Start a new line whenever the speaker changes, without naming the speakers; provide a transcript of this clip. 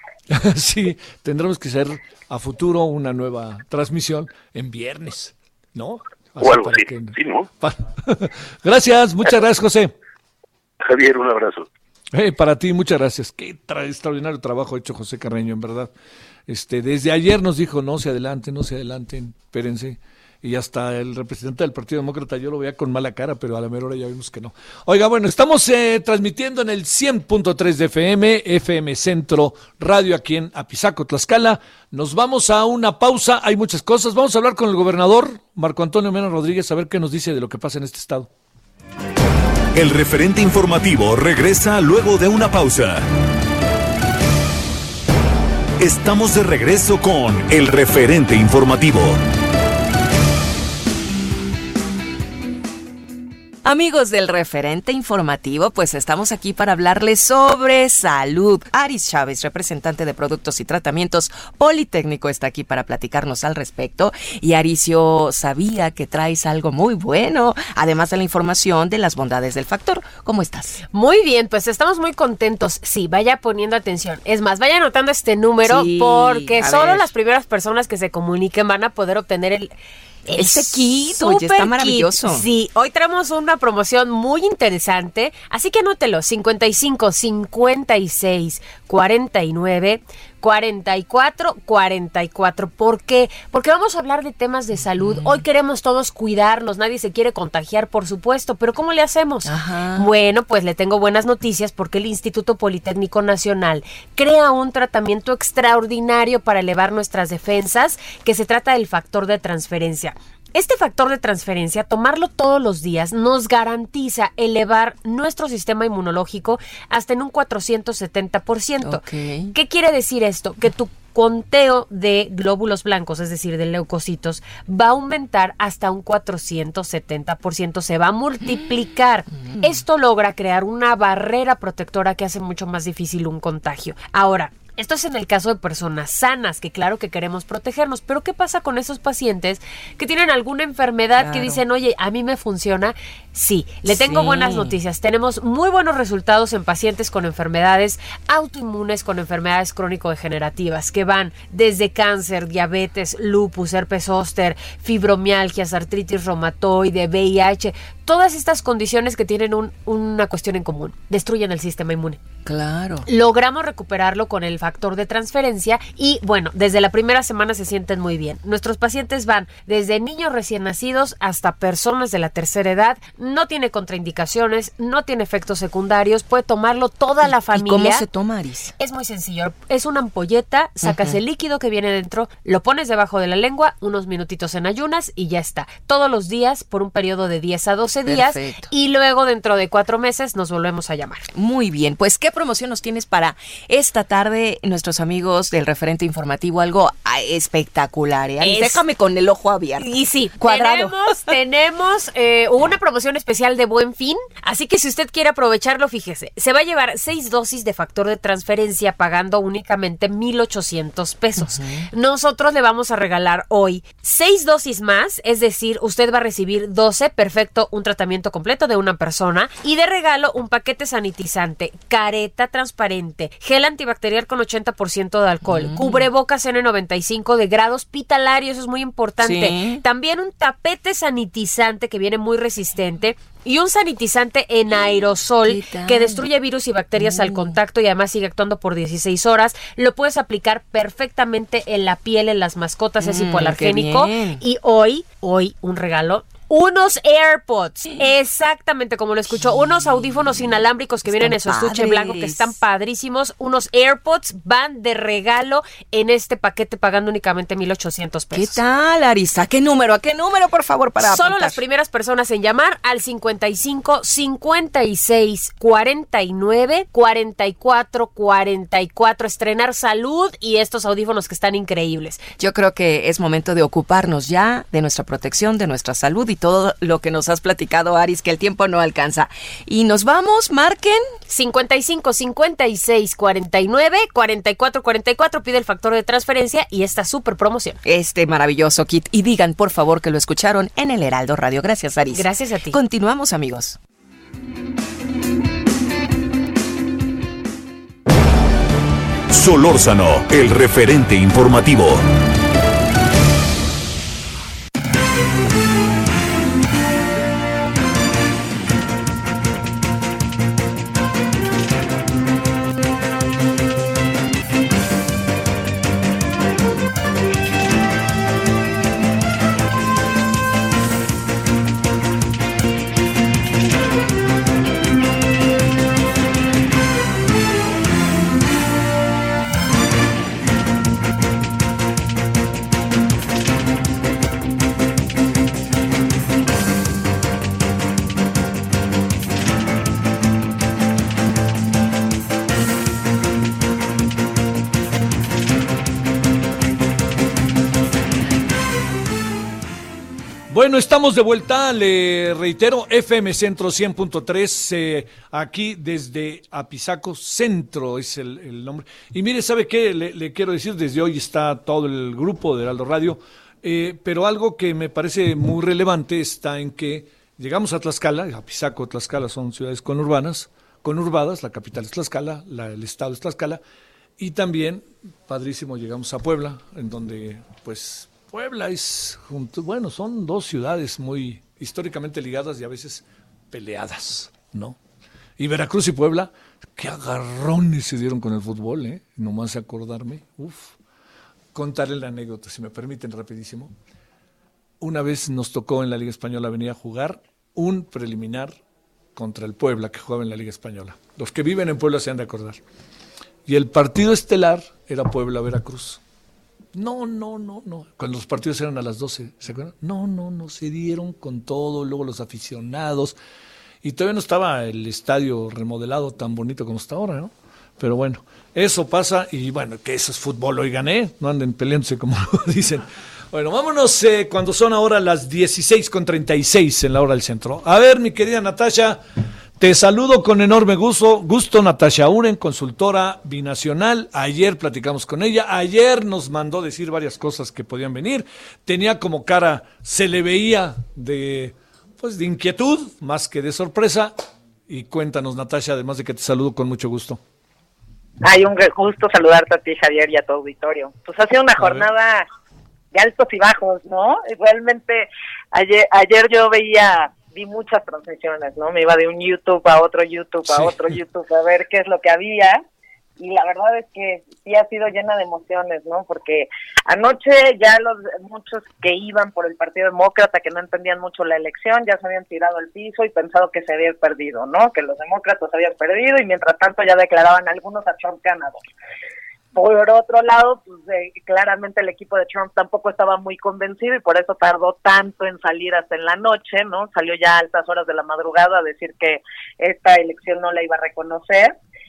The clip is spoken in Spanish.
sí, tendremos que hacer a futuro una nueva transmisión en viernes, ¿no?
O algo así,
que-
sí, ¿no?
gracias, muchas gracias, José.
Javier, un abrazo.
Eh, para ti, muchas gracias. Qué tra- extraordinario trabajo ha hecho José Carreño, en verdad. Este, desde ayer nos dijo, no se adelanten, no se adelanten, espérense. Y hasta el representante del Partido Demócrata yo lo veía con mala cara, pero a la mera hora ya vimos que no. Oiga, bueno, estamos eh, transmitiendo en el 100.3 de FM, FM Centro Radio aquí en Apizaco, Tlaxcala. Nos vamos a una pausa, hay muchas cosas. Vamos a hablar con el gobernador, Marco Antonio Mena Rodríguez, a ver qué nos dice de lo que pasa en este estado.
El referente informativo regresa luego de una pausa. Estamos de regreso con el referente informativo.
Amigos del referente informativo, pues estamos aquí para hablarles sobre salud. Aris Chávez, representante de productos y tratamientos Politécnico, está aquí para platicarnos al respecto. Y Aricio sabía que traes algo muy bueno, además de la información de las bondades del factor. ¿Cómo estás?
Muy bien, pues estamos muy contentos. Sí, vaya poniendo atención. Es más, vaya anotando este número
Sí,
porque solo
ver.
las primeras personas que se comuniquen van a poder obtener el...
Este kit, oye, está maravilloso.
kit. Sí, hoy traemos una promoción muy interesante, así que anótelo, 55 56 49 44 44. ¿Por qué? Porque vamos a hablar de temas de salud.
Mm.
Hoy queremos todos cuidarnos, nadie se quiere contagiar, por supuesto, pero ¿cómo le hacemos?
Ajá.
Bueno, pues le tengo buenas noticias porque el Instituto Politécnico Nacional crea un tratamiento extraordinario para elevar nuestras defensas, que se trata del factor de transferencia. Este factor de transferencia, tomarlo todos los días, nos garantiza elevar nuestro sistema inmunológico hasta en un 470%.
Ok.
¿Qué quiere decir esto? Que tu conteo de glóbulos blancos, es decir, de leucocitos, va a aumentar hasta un 470%, se va a multiplicar. Esto logra crear una barrera protectora que hace mucho más difícil un contagio. Ahora, esto es en el caso de personas sanas, que claro que queremos protegernos, pero ¿qué pasa con esos pacientes que tienen alguna enfermedad que dicen, oye, a mí me funciona? Sí, le tengo
Sí.
buenas noticias. Tenemos muy buenos resultados en pacientes con enfermedades autoinmunes, con enfermedades crónico-degenerativas, que van desde cáncer, diabetes, lupus, herpes zóster, fibromialgias, artritis reumatoide, VIH, todas estas condiciones que tienen un- una cuestión en común, destruyen el sistema inmune
Claro.
logramos recuperarlo con el factor de transferencia y bueno, desde la primera semana se sienten muy bien. Nuestros pacientes van desde niños recién nacidos hasta personas de la tercera edad, no tiene contraindicaciones, no tiene efectos secundarios, puede tomarlo toda la
¿Y
familia.
cómo se toma, Aris?
Es muy sencillo. Es una ampolleta, sacas el líquido que viene dentro, lo pones debajo de la lengua, unos minutitos en ayunas y ya está. Todos los días por un periodo de 10 a 12 días
Perfecto.
y luego dentro de cuatro meses nos volvemos a llamar.
Muy bien, pues ¿qué promoción nos tienes para esta tarde, nuestros amigos del referente informativo? Algo ah, espectacular, ¿eh?
Es-
Déjame con el ojo abierto.
Y sí,
Cuadrado.
tenemos, tenemos eh, una promoción especial de Buen Fin, así que si usted quiere aprovecharlo, fíjese, se va a llevar seis dosis de factor de transferencia pagando únicamente 1,800 pesos. Nosotros le vamos a regalar hoy seis dosis más, es decir, usted va a recibir 12, perfecto, un tratamiento completo de una persona y de regalo un paquete sanitizante, careta transparente, gel antibacterial con 80% de alcohol, cubrebocas N95 de grado hospitalario, eso es muy importante.
Sí.
También un tapete sanitizante que viene muy resistente y un sanitizante en aerosol
¿Qué tal?
que destruye virus y bacterias al contacto y además sigue actuando por 16 horas. Lo puedes aplicar perfectamente en la piel, en las mascotas, es
Mm,
hipoalergénico. Y hoy, hoy, un regalo. Unos AirPods, exactamente como lo escuchó, unos audífonos inalámbricos que vienen en su estuche blanco que están padrísimos, unos AirPods van de regalo en este paquete pagando únicamente 1800
¿Qué
pesos.
tal, Aris? ¿A qué número? ¿A qué número, por favor, para
Solo
apuntar?
las primeras personas en llamar al 55 56 49 44 44 estrenar salud y estos audífonos que están increíbles.
Yo creo que es momento de ocuparnos ya de nuestra protección, de nuestra salud y todo lo que nos has platicado, Aris, que el tiempo no alcanza. Y nos vamos, marquen.
55 56 49 44 44 pide el factor de transferencia y esta super promoción.
Este maravilloso kit y digan por favor que lo escucharon en el Heraldo Radio. Gracias, Aris.
Gracias a ti.
Continuamos, amigos.
Solórzano, el referente informativo.
Estamos de vuelta, le reitero, FM Centro 100.3, eh, aquí desde Apizaco Centro es el, nombre. Y mire, ¿sabe qué? Le, quiero decir, desde hoy está todo el grupo de Heraldo Radio, eh, pero algo que me parece muy relevante está en que llegamos a Tlaxcala, Apizaco, Tlaxcala son ciudades conurbanas, conurbadas, la capital es Tlaxcala, la- el estado es Tlaxcala, y también, padrísimo, llegamos a Puebla, en donde, pues, Puebla es, junto, bueno, son dos ciudades muy históricamente ligadas y a veces peleadas, ¿no? Y Veracruz y Puebla, qué agarrones se dieron con el fútbol, ¿eh? Nomás acordarme, uf. Contarle la anécdota, si me permiten, rapidísimo. Una vez nos tocó en la Liga Española venir a jugar un preliminar contra el Puebla, que jugaba en la Liga Española. Los que viven en Puebla se han de acordar. Y el partido estelar era Puebla-Veracruz. No, no, no, no. Cuando los partidos eran a las 12, ¿se acuerdan? No, no, no, se dieron con todo, luego los aficionados. Y todavía no estaba el estadio remodelado tan bonito como está ahora, ¿no? Pero bueno, eso pasa y bueno, que eso es fútbol, hoy gané, no anden peleándose como dicen. Bueno, vámonos eh, cuando son ahora las 16 con 36 en la hora del centro. A ver, mi querida Natasha, te saludo con enorme gusto, gusto Natasha Uren, consultora binacional. Ayer platicamos con ella, ayer nos mandó decir varias cosas que podían venir. Tenía como cara, se le veía de, pues, de inquietud más que de sorpresa. Y cuéntanos, Natasha, además de que te saludo con mucho gusto.
Hay un gusto saludarte a ti, Javier, y a tu auditorio. Pues ha sido una
A ver.
jornada de altos y bajos, ¿no? Realmente, ayer, ayer yo veía, vi muchas transmisiones, ¿no? Me iba de un YouTube a otro YouTube, a
Sí.
otro YouTube, a ver qué es lo que había. Y la verdad es que sí ha sido llena de emociones, ¿no? Porque anoche ya los muchos que iban por el Partido Demócrata, que no entendían mucho la elección, ya se habían tirado al piso y pensado que se habían perdido, ¿no? Que los demócratas habían perdido y mientras tanto ya declaraban algunos a Trump ganador. Por otro lado, pues eh, claramente el equipo de Trump tampoco estaba muy convencido y por eso tardó tanto en salir hasta en la noche, ¿no? Salió ya a altas horas de la madrugada a decir que esta elección no la iba a reconocer,